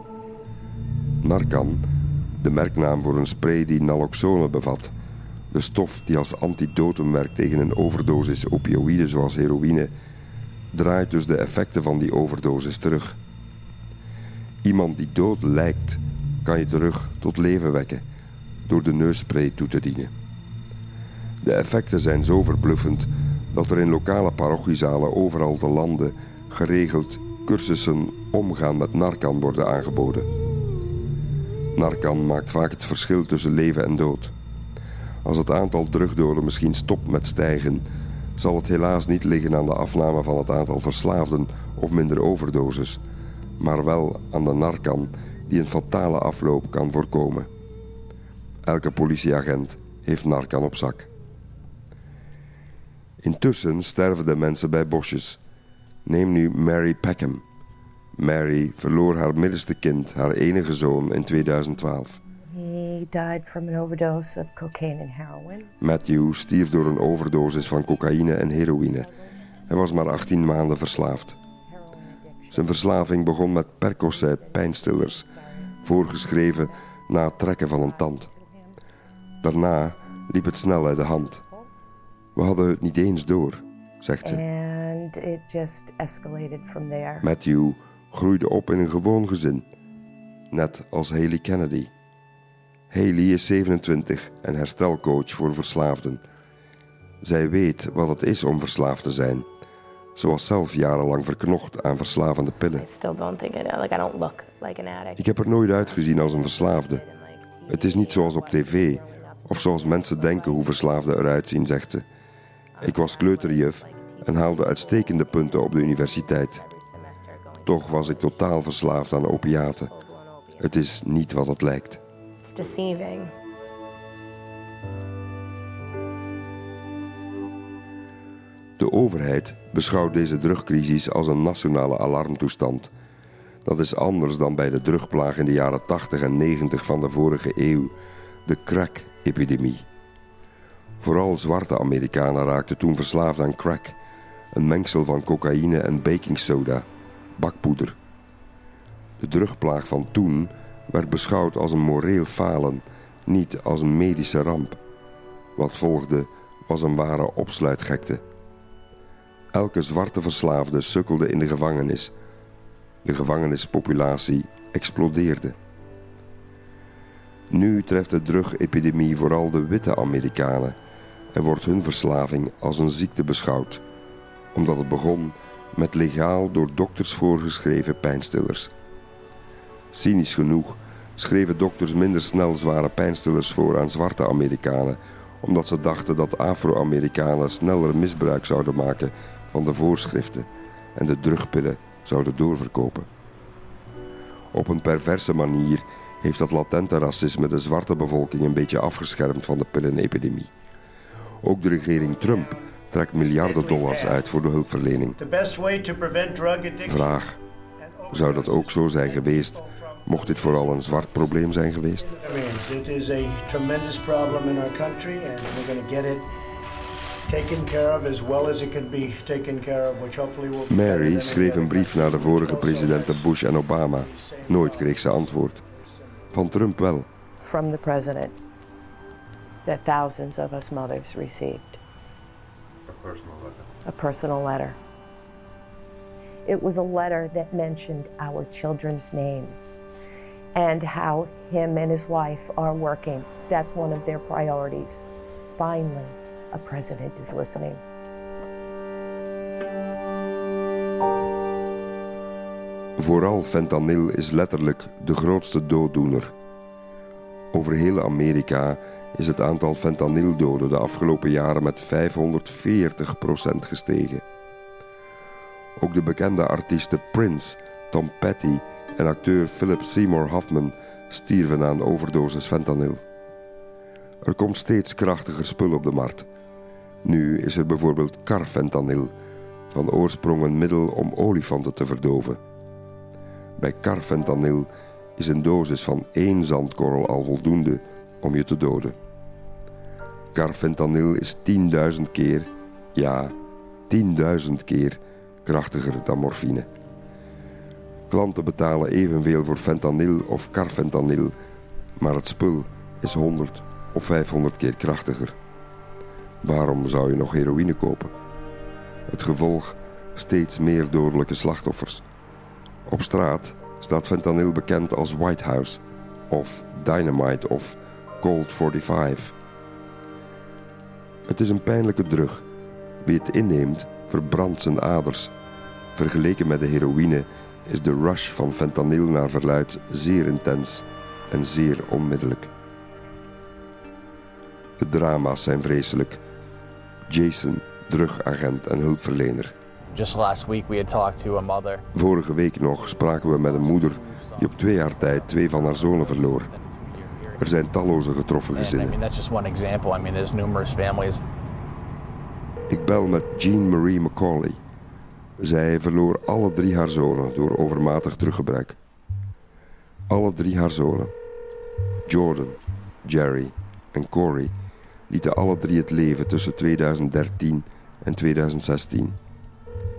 Narcan, de merknaam voor een spray die naloxone bevat, de stof die als antidotum werkt tegen een overdosis opioïden zoals heroïne, draait dus de effecten van die overdosis terug. Iemand die dood lijkt, kan je terug tot leven wekken door de neusspray toe te dienen. De effecten zijn zo verbluffend dat er in lokale parochiezalen overal te landen geregeld cursussen omgaan met Narcan worden aangeboden. Narcan maakt vaak het verschil tussen leven en dood. Als het aantal drugdoden misschien stopt met stijgen, zal het helaas niet liggen aan de afname van het aantal verslaafden of minder overdoses, maar wel aan de Narcan die een fatale afloop kan voorkomen. Elke politieagent heeft Narcan op zak. Intussen sterven de mensen bij bosjes. Neem nu Mary Peckham. Mary verloor haar middenste kind, haar enige zoon, in 2012. He died from an overdose of cocaine and heroin. Matthew stierf door een overdosis van cocaïne en heroïne. Hij was maar 18 maanden verslaafd. Zijn verslaving begon met Percocet pijnstillers, voorgeschreven na het trekken van een tand. Daarna liep het snel uit de hand. We hadden het niet eens door, zegt ze. And it just escalated from there. Matthew groeide op in een gewoon gezin, net als Haley Kennedy. Haley is 27 en herstelcoach voor verslaafden. Zij weet wat het is om verslaafd te zijn. Ze was zelf jarenlang verknocht aan verslavende pillen. Ik heb er nooit uitgezien als een verslaafde. Het is niet zoals op tv of zoals mensen denken hoe verslaafden eruit zien, zegt ze. Ik was kleuterjuf en haalde uitstekende punten op de universiteit. Toch was ik totaal verslaafd aan opiaten. Het is niet wat het lijkt. It's deceiving. De overheid beschouwt deze drugcrisis als een nationale alarmtoestand. Dat is anders dan bij de drugplaag in de jaren 80 en 90 van de vorige eeuw, de crack-epidemie. Vooral zwarte Amerikanen raakten toen verslaafd aan crack, een mengsel van cocaïne en baking soda, bakpoeder. De drugplaag van toen werd beschouwd als een moreel falen, niet als een medische ramp. Wat volgde was een ware opsluitgekte. Elke zwarte verslaafde sukkelde in de gevangenis. De gevangenispopulatie explodeerde. Nu treft de drugepidemie vooral de witte Amerikanen en wordt hun verslaving als een ziekte beschouwd, omdat het begon met legaal door dokters voorgeschreven pijnstillers. Cynisch genoeg schreven dokters minder snel zware pijnstillers voor aan zwarte Amerikanen, omdat ze dachten dat Afro-Amerikanen sneller misbruik zouden maken van de voorschriften en de drugpillen zouden doorverkopen. Op een perverse manier heeft dat latente racisme de zwarte bevolking een beetje afgeschermd van de pillenepidemie. Ook de regering Trump trekt miljarden dollars uit voor de hulpverlening. Vraag: zou dat ook zo zijn geweest, mocht dit vooral een zwart probleem zijn geweest? It is a tremendous problem in our country, and we're going to get it taken care of as well as it can be taken care of, which hopefully will. be better Mary schreef een brief naar de vorige presidenten Bush en Obama. Nooit kreeg ze antwoord. Van Trump wel. From the president that thousands of us mothers received. A personal letter. A personal letter. It was a letter that mentioned our children's names and how him and his wife are working. That's one of their priorities. Finally, a president is listening. Vooral fentanyl is letterlijk de grootste dooddoener. Over heel Amerika is het aantal fentanyldoden de afgelopen jaren met 540% gestegen. Ook de bekende artiesten Prince, Tom Petty en acteur Philip Seymour Hoffman stierven aan overdosis fentanyl. Er komt steeds krachtiger spul op de markt. Nu is er bijvoorbeeld carfentanil, van oorsprong een middel om olifanten te verdoven. Bij carfentanil is een dosis van één zandkorrel al voldoende om je te doden. Carfentanil is 10.000 keer, ja, 10.000 keer krachtiger dan morfine. Klanten betalen evenveel voor fentanyl of carfentanil, maar het spul is 100 of 500 keer krachtiger. Waarom zou je nog heroïne kopen? Het gevolg steeds meer dodelijke slachtoffers. Op straat staat fentanyl bekend als White House of Dynamite of Cold 45. Het is een pijnlijke drug. Wie het inneemt, verbrandt zijn aders. Vergeleken met de heroïne is de rush van fentanyl naar verluid zeer intens en zeer onmiddellijk. De drama's zijn vreselijk. Jason, drugagent en hulpverlener. Just last week we had talked to a mother. Vorige week nog spraken we met een moeder die op twee jaar tijd twee van haar zonen verloor. Er zijn talloze getroffen And I gezinnen. mean that's just one example. I mean there's numerous families. Ik bel met Jean Marie Macaulay. Zij verloor alle drie haar zonen door overmatig druggebruik. Alle drie haar zonen, Jordan, Jerry en Corey, lieten alle drie het leven tussen 2013 en 2016.